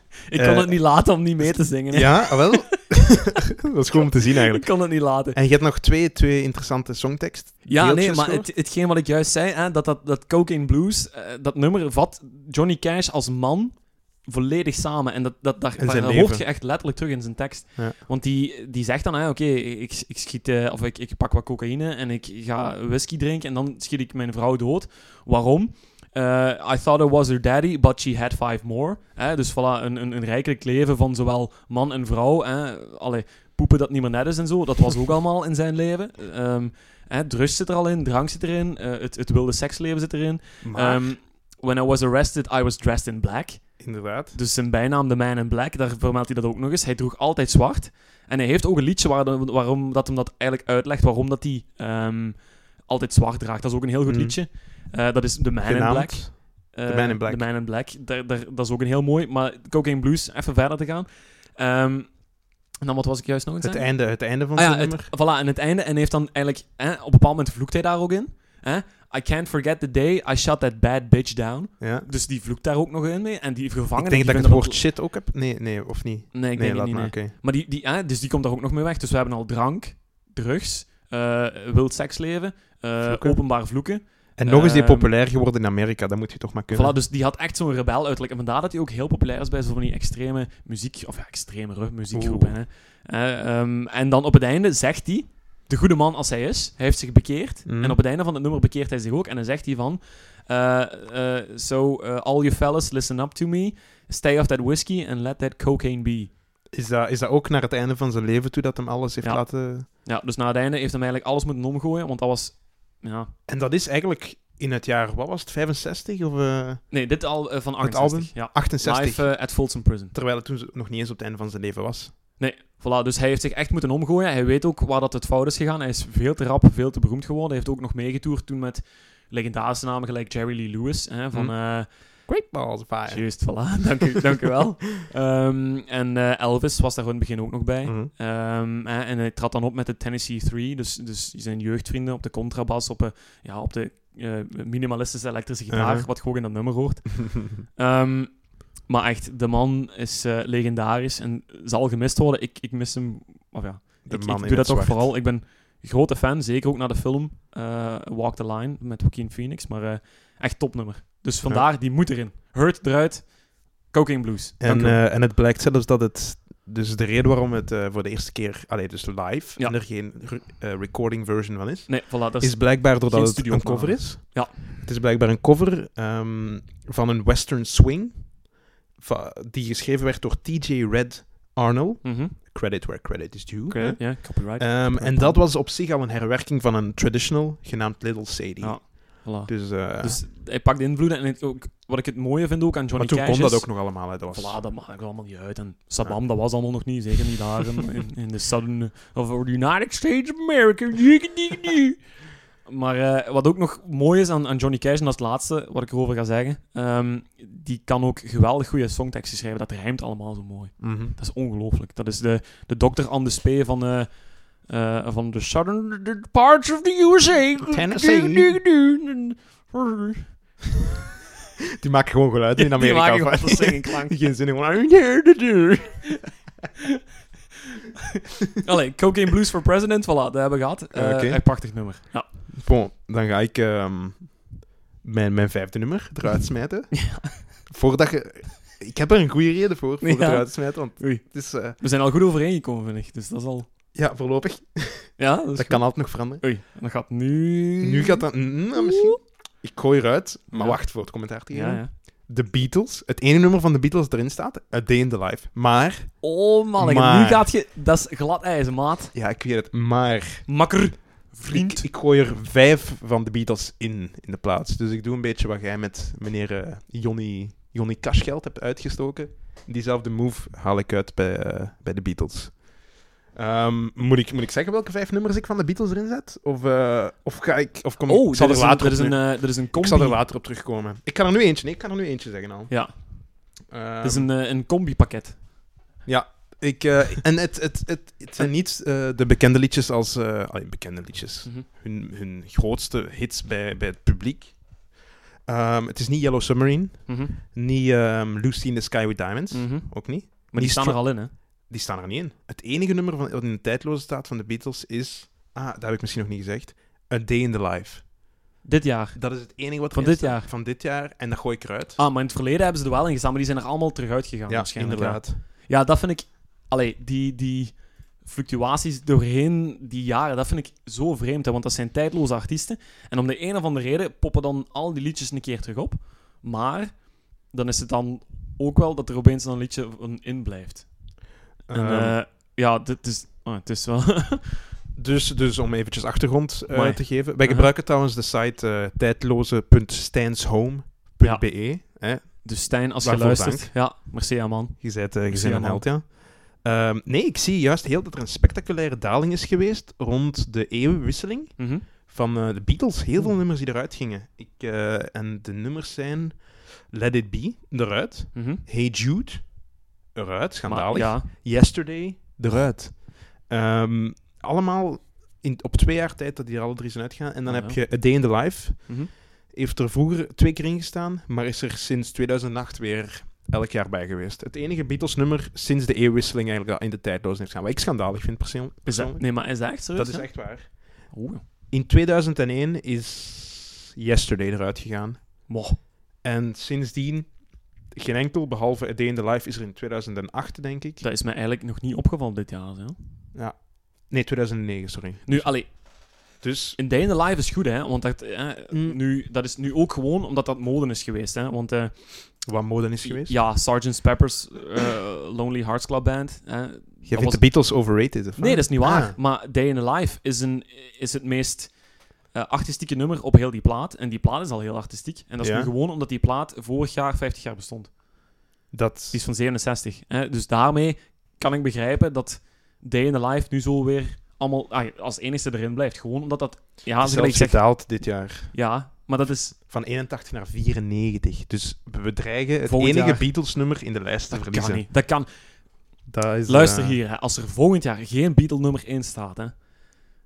Ik kan Eh, het niet laten om niet mee te zingen. hè. Ja, ah, wel. dat is gewoon om te zien Ik eigenlijk. kan het niet laten. En je hebt nog twee, twee interessante songtekst. Ja, Deeltjes nee, maar gewoon? het, hetgeen wat ik juist zei, hè, dat, dat, dat Cocaine Blues, eh, dat nummer vat Johnny Cash als man volledig samen. En dat, dat, dat, En daar zijn hoort leven. je echt letterlijk terug in zijn tekst. Ja. Want die, die zegt dan, hè, oké, ik, ik schiet, eh, of ik, ik pak wat cocaïne en ik ga whisky drinken en dan schiet ik mijn vrouw dood. Waarom? Eh, I thought I was her daddy, but she had five more. Hè, dus voilà, een, een, een rijkelijk leven van zowel man en vrouw. Hè, allee, poepen dat niemand net is en zo, dat was ook allemaal in zijn leven. Ehm hè, drugs zit er al in, drank zit erin, eh, het, het wilde seksleven zit erin. Ehm, when I was arrested, I was dressed in black. Inderdaad. Dus zijn bijnaam, The Man in Black, daar vermeldt hij dat ook nog eens. Hij droeg altijd zwart. En hij heeft ook een liedje waar, waarom dat hem dat eigenlijk uitlegt, waarom dat hij ehm, altijd zwart draagt. Dat is ook een heel goed Mhm. liedje. Eh, dat is The Man in Black. Genaamd. Eh, Man in Black. The Man in Black. Daar, daar, dat is ook een heel mooi. Maar Cocaine Blues, even verder te gaan. Ehm, en dan wat was ik juist nog aan het Het zeggen? einde, het einde van Ah het ja, nummer. het, voilà, en het einde. En heeft dan eigenlijk... eh, op een bepaald moment vloekt hij daar ook in. Eh, I can't forget the day I shut that bad bitch down. Ja. Dus die vloekt daar ook nog in mee. En die Ik gevangenen... denk die dat ik het vinden woord shit ook heb. Nee, nee, of niet? Nee, ik nee, denk het laat niet. maar, nee. oké. Maar die, die, eh, dus die komt daar ook nog mee weg. Dus we hebben al drank, drugs, eh, wild seksleven, eh, Vloeken. openbaar vloeken. En nog eens die Ehm, populair geworden in Amerika, dat moet je toch maar kunnen. Voilà, dus die had echt zo'n rebel uiterlijk. En vandaar dat hij ook heel populair is bij zo van die extreme muziek... Of ja, extremere muziekgroepen. Hè. Eh, ehm, en dan op het einde zegt hij... De goede man als hij is, hij heeft zich bekeerd. Mm. En op het einde van het nummer bekeert hij zich ook. En dan zegt hij van... eh, eh, so, eh, all you fellas, listen up to me. Stay off that whiskey and let that cocaine be. is, dat, is dat ook naar het einde van zijn leven toe dat hem alles heeft Ja. laten... Ja, dus na het einde heeft hem eigenlijk alles moeten omgooien, want dat was... Ja. En dat is eigenlijk in het jaar, wat was het, 65 of eh, Nee, dit al eh, van Het 68. Ja. 68? Live eh, at Folsom Prison. Terwijl het toen nog niet eens op het einde van zijn leven was. Nee, voilà. Dus hij heeft zich echt moeten omgooien. Hij weet ook waar dat het fout is gegaan. Hij is veel te rap, veel te beroemd geworden. Hij heeft ook nog meegetoerd toen met legendarische namen gelijk Jerry Lee Lewis. Hè, van, Hm. Ah, eh, Great balls of fire. Juist, voilà. Dank u, dank u wel. Ehm, en eh, Elvis was daar in het begin ook nog bij. Mhm. Ehm, hè, en hij trad dan op met de Tennessee 3, dus, dus zijn jeugdvrienden op de contrabas, op, eh, ja, op de eh, minimalistische elektrische gitaar, Mhm. wat gewoon in dat nummer hoort. Ehm, maar echt, de man is eh, legendarisch en zal gemist worden. Ik, ik mis hem, of ja, De ik, man ik in doe dat het toch zwart. vooral. Ik ben grote fan, zeker ook naar de film eh, Walk the Line met Joaquin Phoenix, maar eh, echt topnummer. Dus vandaar, die moet erin. Hurt eruit, Cocaine Blues. En, Dank u wel. eh, en het blijkt zelfs dat het... Dus de reden waarom het eh, voor de eerste keer... Allee, dus live, Ja. en er geen re- eh, recording version van is... nee, voilà, dat is, is blijkbaar doordat geen het een studioopname. cover is. Ja. Het is blijkbaar een cover ehm, van een western swing va- die geschreven werd door TJ Red Arnold. Mhm. Credit where credit is due. Oké, hè. ja, copyright. Ehm, en dat was op zich al een herwerking van een traditional genaamd Little Sadie. Ja, voilà. Dus, eh, Dus hij pakt de invloeden en het ook, wat ik het mooie vind ook aan maar Johnny toen Cash kon dat is- ook nog allemaal. Hè. Dat was, Voilà, dat maakt allemaal niet uit. En Saddam, dat was allemaal nog niet. Zeker niet daar in, in, in de Southern of the United States of America. Jikkedikkedik. Maar eh, wat ook nog mooi is aan, aan Johnny Cash, en dat is het laatste wat ik erover ga zeggen, ehm, die kan ook geweldig goede songteksten schrijven. Dat rijmt allemaal zo mooi. Mhm. Dat is ongelooflijk. Dat is de, de dokter aan de spee van, eh eh, van de Southern parts of the USA. Tennessee. Die maken gewoon geluid in Die Amerika. maken gewoon of- dat zingen Geen zin in. gewoon- Allee, Cocaine Blues for President, voilà, dat hebben we gehad. Eh Oké. Echt prachtig nummer. Ja. Bon, dan ga ik ehm, mijn, mijn vijfde nummer eruit smijten. Voordat je... Ik heb er een goede reden voor, voor Ja. het eruit te smijten, want Oei. het is... eh, We zijn al goed overeengekomen, vind ik. Dus dat is al... ja, voorlopig. Ja, dat, is Dat kan altijd nog veranderen. goed. Oei, en dat gaat nu... Nu gaat dat... mm, nou, misschien... Ik gooi eruit, maar Ja. wacht voor het commentaar te geven. Ja, ja. De Beatles. Het ene nummer van de Beatles dat erin staat, A Day in the Life. Maar... Oh, man. Maar- Nu gaat je... Dat is glad ijzer, maat. Ja, ik weet het, maar... Makker. Vriend. Ik, ik gooi er vijf van de Beatles in, in de plaats. Dus ik doe een beetje wat jij met meneer eh, Johnny, Johnny Cashgeld hebt uitgestoken. Diezelfde move haal ik uit bij, eh, bij de Beatles. Ehm, moet, ik, moet ik zeggen welke vijf nummers ik van de Beatles erin zet? Of, eh, of ga ik... Of kom, Oh, ik zal er dat is, een, later dat is op een, nu- eh, dat is een Ik combi. zal er later op terugkomen. Ik kan er nu eentje... Nee, ik kan er nu eentje zeggen al. Ja, Ehm, dat is een, eh, een combi-pakket. ik, eh, en het, het, het, het zijn niet eh, de bekende liedjes als... eh, allee, bekende liedjes. Mhm. hun, hun grootste hits bij, bij het publiek. Ehm, het is niet Yellow Submarine, Mhm. niet ehm, Lucy in the Sky with Diamonds, Mhm. ook niet. Maar die staan er al in, hè? Die staan er niet in. Het enige nummer van, wat in de tijdloze staat van de Beatles is... Ah, dat heb ik misschien nog niet gezegd. A Day in the Life. Dit jaar. Dat is het enige wat Van erin dit staat. jaar. Van dit jaar. En dat gooi ik eruit. Ah, maar in het verleden hebben ze er wel in gestaan, maar die zijn er allemaal terug uitgegaan. ja, Ah, waarschijnlijk, ja. inderdaad. Ja, dat vind ik. Allee, die, die fluctuaties doorheen die jaren, dat vind ik zo vreemd. Hè, want dat zijn tijdloze artiesten. En om de een of andere reden poppen dan al die liedjes een keer terug op. Maar dan is het dan ook wel dat er opeens een liedje van in blijft. En, Ehm, eh, ja, dit is, oh, het is wel. Dus, dus om eventjes achtergrond eh, Amai. Mhm. te geven. Wij Aha. gebruiken trouwens de site eh, tijdloze.stijnshome.be. hè. dus Stijn, als je Waarvoor luistert. dank. Ja, merci aan man. Je bent, eh, je Ik bent zie een hem al. held, ja. Ehm, nee, ik zie juist heel dat er een spectaculaire daling is geweest rond de eeuwenwisseling Mhm. van eh, de Beatles. Heel veel Hmm. nummers die eruit gingen. Ik, eh, en de nummers zijn Let It Be, eruit. mhm. Hey Jude, eruit, schandalig. Maar, ja, Yesterday, eruit. Ehm, allemaal in, op twee jaar tijd dat die er alle drie zijn uitgegaan. En dan Ah, heb ja. je A Day in the Life. mhm. Heeft er vroeger twee keer in gestaan, maar is er sinds 2008 weer elk jaar bij geweest. Het enige Beatles-nummer sinds de eeuwwisseling eigenlijk dat in de tijdloos heeft gaan. Wat ik schandalig vind persoon- Is dat, persoonlijk. nee, maar is dat echt zo? Dat is echt waar. Oeh. In 2001 is Yesterday eruit gegaan. Wow. En sindsdien geen enkel, behalve A Day in the Life is er in 2008, denk ik. Dat is me eigenlijk nog niet opgevallen dit jaar. Hè. Dus- Nee, 2009, sorry. Nu, allee, Dus In Day in the Life is goed, hè? Want dat, eh, Mm. nu, dat is nu ook gewoon omdat dat mode is geweest, hè? Want eh, wat mode is geweest. ja, Sgt. Pepper's eh, Lonely Hearts Club Band. eh, Je dat vindt was- de Beatles overrated, of Nee, dat is niet waar. Ah. Maar Day in the Life is, een, is het meest eh, artistieke nummer op heel die plaat. En die plaat is al heel artistiek. En dat is Ja. nu gewoon omdat die plaat vorig jaar 50 jaar bestond. Dat... Die is van 67. Hè? Dus daarmee kan ik begrijpen dat Day in the Life nu zo weer allemaal ah, als enigste erin blijft. Gewoon omdat dat... Ja, is zelfs ik zeg, gedaald dit jaar. ja maar dat is... Van 81 naar 94. Dus we we dreigen het Volgend enige jaar. Beatles-nummer in de lijst te Dat verliezen. kan niet. Dat kan Dat is, Luister Dus, eh, hier, hè, als er volgend jaar geen Beatle nummer 1 staat, hè,